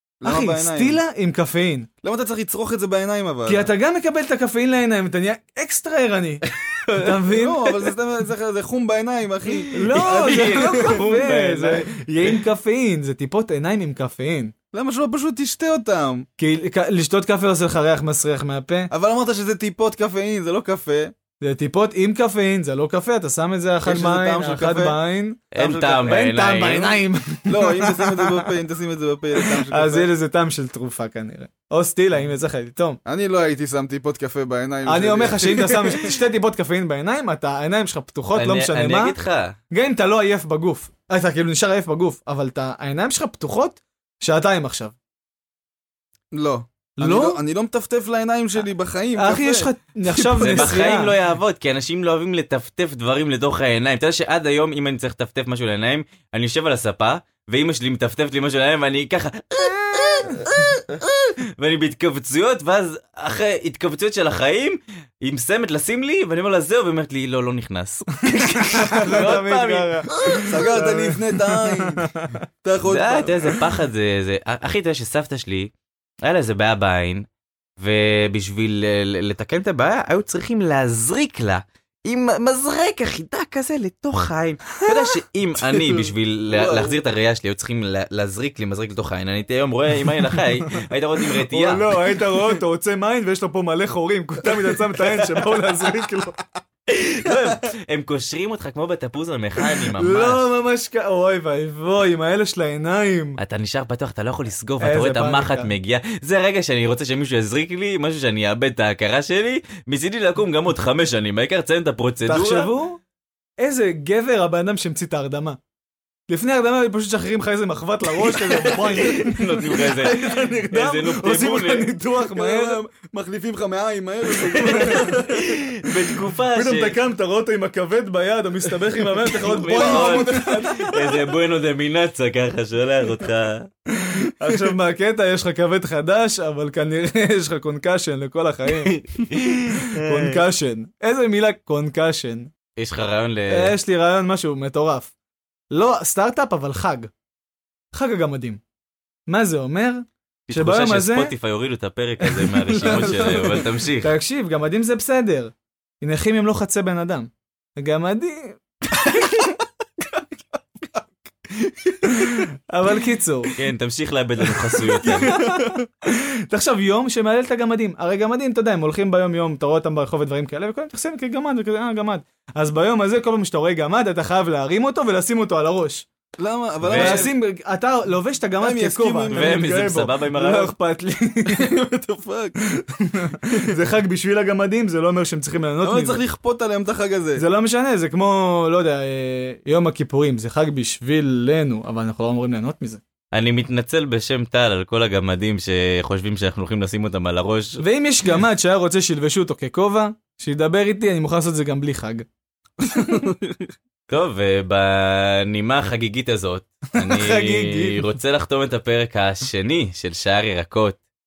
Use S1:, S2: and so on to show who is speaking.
S1: למה
S2: אחי,
S1: בעיניים? אה.
S2: סטילה עם קפאין.
S1: למה אתה צריך לצרוך את זה בעיניים אבל?
S2: כי אתה גם מקבל את הקפאין לעיניים, אתה נהיה אקסטרה ערני. אתה מבין?
S1: לא, אבל זה סתם- זה- זה חום בעיניים, אחי.
S2: לא, זה לא
S3: חום
S2: קפה,
S3: בעיניים.
S2: זה יהיה עם קפאין, זה טיפות עיניים עם קפאין.
S1: למה שלא פשוט תשתה אותם?
S2: כי לשתות קפה עושה לך ריח מסריח מהפה.
S1: אבל אמרת שזה טיפות קפאין, זה לא קפה.
S2: זה טיפות עם קפאין, זה לא קפה, אתה שם את זה אחת
S1: יש איזה
S2: בעין,
S1: טעם של
S2: אחת
S1: קפה?
S2: בעין.
S3: אין
S1: של
S3: טעם
S1: קפה.
S2: אין טעם
S3: בעיניים.
S2: בעיניים.
S1: לא, אם תשים את זה בפה, אם תשים את זה בפה, יהיה טעם של
S2: אז יהיה
S1: קפה.
S2: לזה טעם של תרופה כנראה. או סטילה, אם יצא לך לטעום.
S1: אני לא הייתי שם טיפות קפה בעיניים.
S2: אני
S1: שלי.
S2: אומר לך שאם אתה שם שתי טיפות קפאין בעיניים, אתה, העיניים שלך פתוחות, לא
S3: אני-
S2: משנה
S3: אני
S2: מה.
S3: אגיד לך,
S2: גם אם אתה לא עייף בגוף. אתה כאילו נשאר עייף בגוף, אבל אתה- העיניים שלך פתוחות שעתיים עכשיו.
S1: לא. אני
S2: לא?
S1: אני לא מטפטף לעיניים שלי בחיים.
S2: אחי,
S1: קפה.
S2: יש לך עכשיו
S3: זה
S2: נסיעה.
S3: בחיים לא יעבוד, כי אנשים לא אוהבים לטפטף דברים לתוך העיניים. אתה יודע שעד היום, אם אני צריך לטפטף משהו לעיניים, אני יושב על הספה, ואימא שלי מטפטפת לי משהו לעיניים, ואני ככה... ואני בהתכווצויות, ואז אחרי התכווצויות של החיים, היא מסיימת לשים לי, ואני אומר לה זהו, והיא אומרת לי, לא, לא נכנס.
S2: לא
S3: ועוד
S2: תמיד לא.
S3: פעם היא-
S2: ככה.
S1: סגרת לי לפני את העין. תח עוד
S3: די, אתה יודע
S1: פעם.
S3: איזה פחד זה, זה... אחי, אתה יודע שסבתא שלי, היה לה איזה בעיה בעין, ובשביל אה, ל- לתקן את הבעיה, היו צריכים להזריק לה. עם מזרק החידה כזה לתוך העין. אתה יודע שאם אני בשביל לה-
S1: וואו.
S3: להחזיר את הראייה שלי היו צריכים לה- להזריק לי מזרק לתוך העין, אני הייתי היום רואה עם עין החי, היית רואה אותי עם רטייה.
S2: או לא, היית רואה אותו עוצם עין ויש לו פה מלא חורים, כי הוא תמיד עצם את העין שבאו כאילו. להזריק לו.
S3: לא, הם- הם קושרים אותך כמו בתפוז המכני ממש.
S2: לא, ממש כ... אוי ואבוי, עם האלה של העיניים.
S3: אתה נשאר פתוח, אתה לא יכול לסגור, ואתה
S2: איזה
S3: רואה את המחט
S2: פאניקה.
S3: מגיע. זה הרגע שאני רוצה שמישהו יזריק לי, משהו שאני אאבד את ההכרה שלי, מצידי לקום גם עוד חמש שנים, העיקר לציין את הפרוצדורה.
S2: תחשבו, איזה גבר הבן אדם שהמציא את ההרדמה. לפני ההרדמה הם פשוט שחררים לך איזה מחבת לראש כזה, בואי,
S3: נותנים לך איזה
S2: אתה נרדם,
S3: איזה לופ כן.
S2: עושים לך
S3: טיבול.
S2: ניתוח מהר,
S1: מחליפים לך מהעין מהר.
S3: בתקופה ש...
S2: פתאום אתה קם, אתה רואה אותו עם הכבד ביד, הוא מסתבך עם המאה, אתה יכול
S3: אומרים
S2: בואי,
S3: עוד איזה בואנו דמינצה ככה שולח אותך.
S2: עכשיו מהקטע יש לך כבד חדש, אבל כנראה יש לך קונקשן לכל החיים. קונקשן. איזה מילה קונקשן.
S3: יש לך רעיון ל...
S2: אה, יש לי רעיון משהו מטורף. לא סטארט-אפ, אבל חג. חג הגמדים. מה זה אומר?
S3: יש תחושה
S2: שביום הזה-
S3: שספוטיפיי הורידו את הפרק הזה מהרשימות שלהם, אבל תמשיך.
S2: תקשיב, גמדים זה בסדר. נכים הם לא חצי בן אדם. גמדים. אבל קיצור,
S3: כן, תמשיך לאבד לנו חסויות.
S2: תחשוב יום שמהלל את הגמדים. הרי גמדים, אתה יודע, הם הולכים ביום יום, אתה רואה אותם ברחוב ודברים כאלה, וכולם מתייחסים כגמד וכזה, אה, גמד. אז ביום הזה, כל פעם שאתה רואה גמד, אתה חייב להרים אותו ולשים אותו על הראש.
S1: למה? אבל
S3: ו-
S1: למה?
S2: ולשים, אתה לובש את הגמד
S1: הם יסכימו
S2: ככובע.
S1: עם-
S2: אתה
S3: והם
S2: מתגאה
S3: זה
S2: בו.
S3: סבבה עם
S2: לא
S3: הרעיון?
S2: אכפת לי.
S1: What the fuck?
S2: זה חג בשביל הגמדים, זה לא אומר שהם צריכים ליהנות
S1: למה
S2: מזה.
S1: צריך לכפות עליהם את החג הזה?
S2: זה לא משנה, זה כמו, לא יודע, אה, יום הכיפורים, זה חג בשבילנו, אבל אנחנו לא אמורים ליהנות מזה.
S3: אני מתנצל בשם טל על כל הגמדים שחושבים שאנחנו הולכים לשים אותם על הראש.
S2: ואם יש גמד שהיה רוצה שילבשו אותו ככובע, שידבר איתי, אני מוכן לעשות את זה גם בלי חג.
S3: טוב, ובנימה החגיגית הזאת, אני
S2: חגיגית.
S3: רוצה לחתום את הפרק השני של שער ירקות.